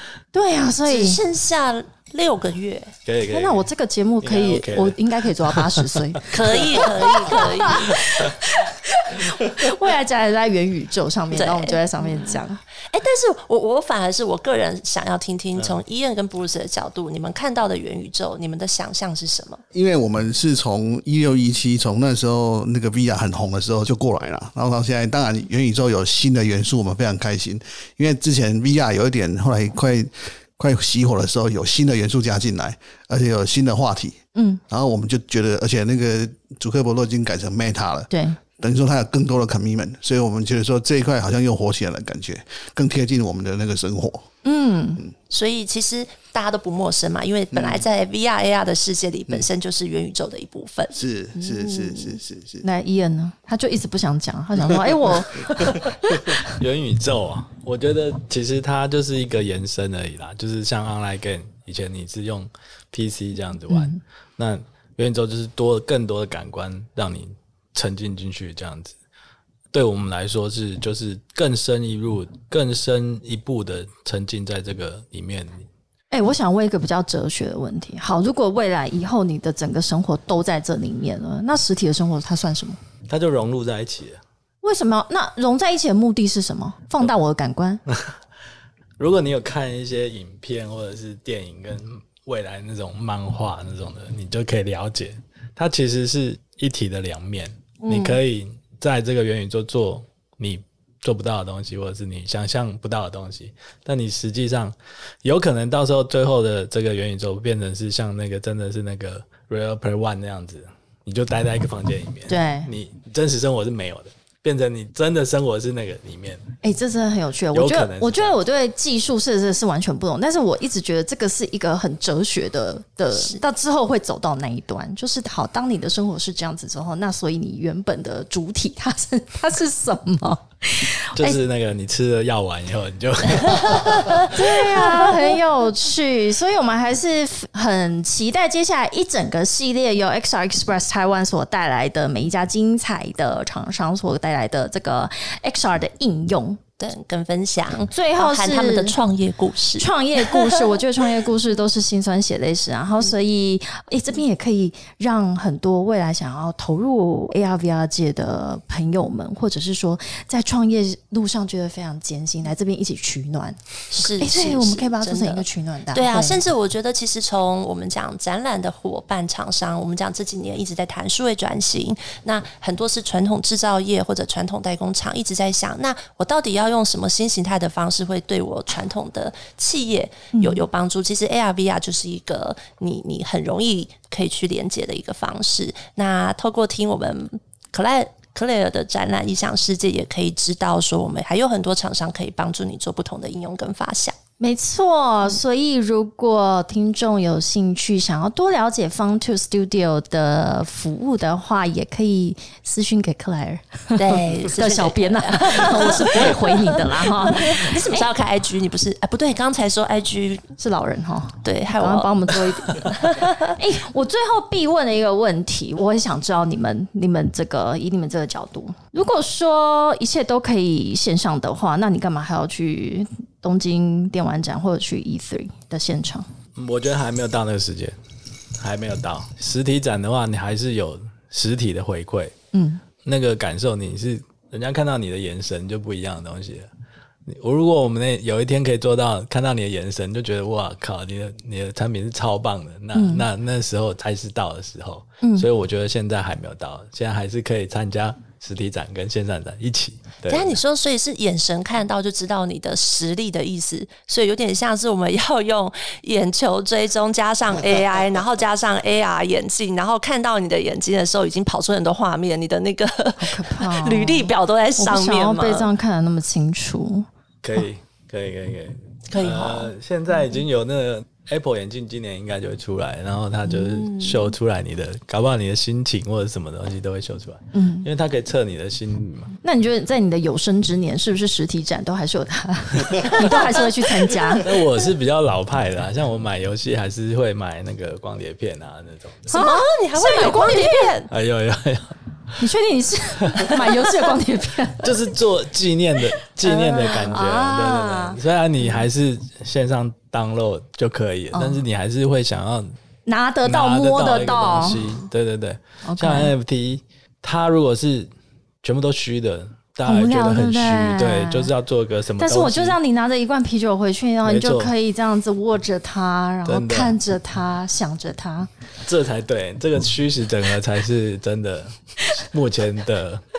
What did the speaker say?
对啊，所以只剩下六个月，可以可以。天哪，我这个节目可以，应该 OK 的我应该可以做到八十岁。可以， 可以，可以。 未来展览在元宇宙上面，对然后我们就在上面讲。哎、但是我我反而是我个人想要听听从伊燕跟布鲁斯的角度，你们看到的元宇宙，你们的想象是什么？因为我们是从一六一七，从那时候那个 VR 很红的时候就过来了，然后到现在，当然元宇宙有新的元素，我们非常开心。因为之前 VR 有一点，后来快快熄火的时候，有新的元素加进来，而且有新的话题，嗯，然后我们就觉得，而且那个主克伯都已经改成 Meta 了，对，等于说它有更多的 commitment，所以我们觉得说这一块好像又火起来了，感觉更贴近我们的那个生活。嗯，所以其实大家都不陌生嘛，因为本来在 VR、AR 的世界里，本身就是元宇宙的一部分。是是是是是是，那伊恩呢？他就一直不想讲，他想说：“哎、我元宇宙啊，我觉得其实它就是一个延伸而已啦，就是像 online game，以前你是用 PC 这样子玩，嗯那元宇宙就是多更多的感官让你沉浸进去这样子。对我们来说是就是更深一入、更深一步的沉浸在这个里面。哎、我想问一个比较哲学的问题。好，如果未来以后你的整个生活都在这里面了，那实体的生活它算什么？它就融入在一起了。为什么要那融在一起的目的是什么？放大我的感官？如果你有看一些影片或者是电影跟未来那种漫画那种的，你就可以了解它其实是一体的两面。你可以在这个元宇宙做你做不到的东西，或者是你想象不到的东西，但你实际上有可能到时候最后的这个元宇宙变成是像那个真的是那个 Real p l a y One 那样子，你就待在一个房间里面，对你真实生活是没有的，变成你真的生活是那个里面。哎、这真的很有趣。我有觉可得能，是我觉这得样我对技术是是是完全不懂，但是我一直觉得这个是一个很哲学的的，到之后会走到那一端，就是好，当你的生活是这样子之后，那所以你原本的主体它是它是什么？就是那个你吃了药丸以后，你就对啊， 很有趣，所以我们还是很期待接下来一整个系列由 XR Express 台湾所带来的每一家精彩的厂商所带来的这个 XR 的应用。对，跟分享，最后包含是他们的创业故事。创业故事，我觉得创业故事都是辛酸血泪史。然后，所以，诶、这边也可以让很多未来想要投入 AR VR 界的朋友们，或者是说在创业路上觉得非常艰辛，来这边一起取暖。是，诶、是哎对，我们可以把它是做成一真个的取暖大会。对啊，甚至我觉得，其实从我们讲展览的伙伴厂商，我们讲这几年一直在谈数位转型，那很多是传统制造业或者传统代工厂一直在想，那我到底要用什么新形态的方式，会对我传统的企业有有帮助？其实 AR VR 啊就是一个你你很容易可以去连接的一个方式。那透过听我们 c l a 克莱尔的展览《异想世界》也可以知道，说我们还有很多厂商可以帮助你做不同的应用跟发想。没错，所以如果听众有兴趣想要多了解 Fun Two Studio 的服务的话，也可以私讯给克莱尔对的小编 呐、我是不会回你的啦哈，你什么时候要开 IG？你不是？哎、不对，刚才说 IG，是老人哈。对，害然后帮我我们做一点。 哎、我最后必问的一个问题，我很想知道你们、你们这个以你们这个角度，如果说一切都可以线上的话，那你干嘛还要去东京电玩展或者去 E 3的现场？嗯我觉得还没有到那个时间，还没有到实体展的话，你还是有实体的回馈，嗯，那个感受你是人家看到你的眼神就不一样的东西了。你我如果我们那有一天可以做到看到你的眼神，就觉得哇靠，你的你的产品是超棒的，那、那那时候才是到的时候。所以我觉得现在还没有到，现在还是可以参加实体展跟线上展一起。对等一下你说，所以是眼神看到就知道你的实力的意思，所以有点像是我们要用眼球追踪 加上 AI，然后加上 AR 眼镜，然后看到你的眼睛的时候，已经跑出很多画面，你的那个怕哦 履历表都在我上不想要面嘛被。这样看得那么清楚。可以，可以，可以，可以。可以哈，呃，现在已经有那个 Apple 眼镜，今年应该就会出来，然后它就是秀出来你的，搞不好你的心情或者什么东西都会秀出来，嗯，因为它可以测你的心理嘛。那你觉得在你的有生之年，是不是实体展都还是有 它，你都还是会去参加？但我是比较老派的、啊，像我买游戏还是会买那个光碟片啊那种的，什么？你还会买光碟片？哎呦呦呦，你确定你是 买游戏的光碟 片？就是做纪念的纪念的感觉，啊对对对。虽然你还是线上 download 就可以了，但是你还是会想要拿得到、拿摸得得到到一个，东西，对对对。 OK 像 NFT，它如果是全部都虚的，大家很无也觉聊得很虚，对不对对，就是要做个什么东但西。是我就让你拿着一罐啤酒回去，然后你没错就可以这样子握着它，然后真的看着它，想着它。这才对，这个虚实整合才是真的。 目前的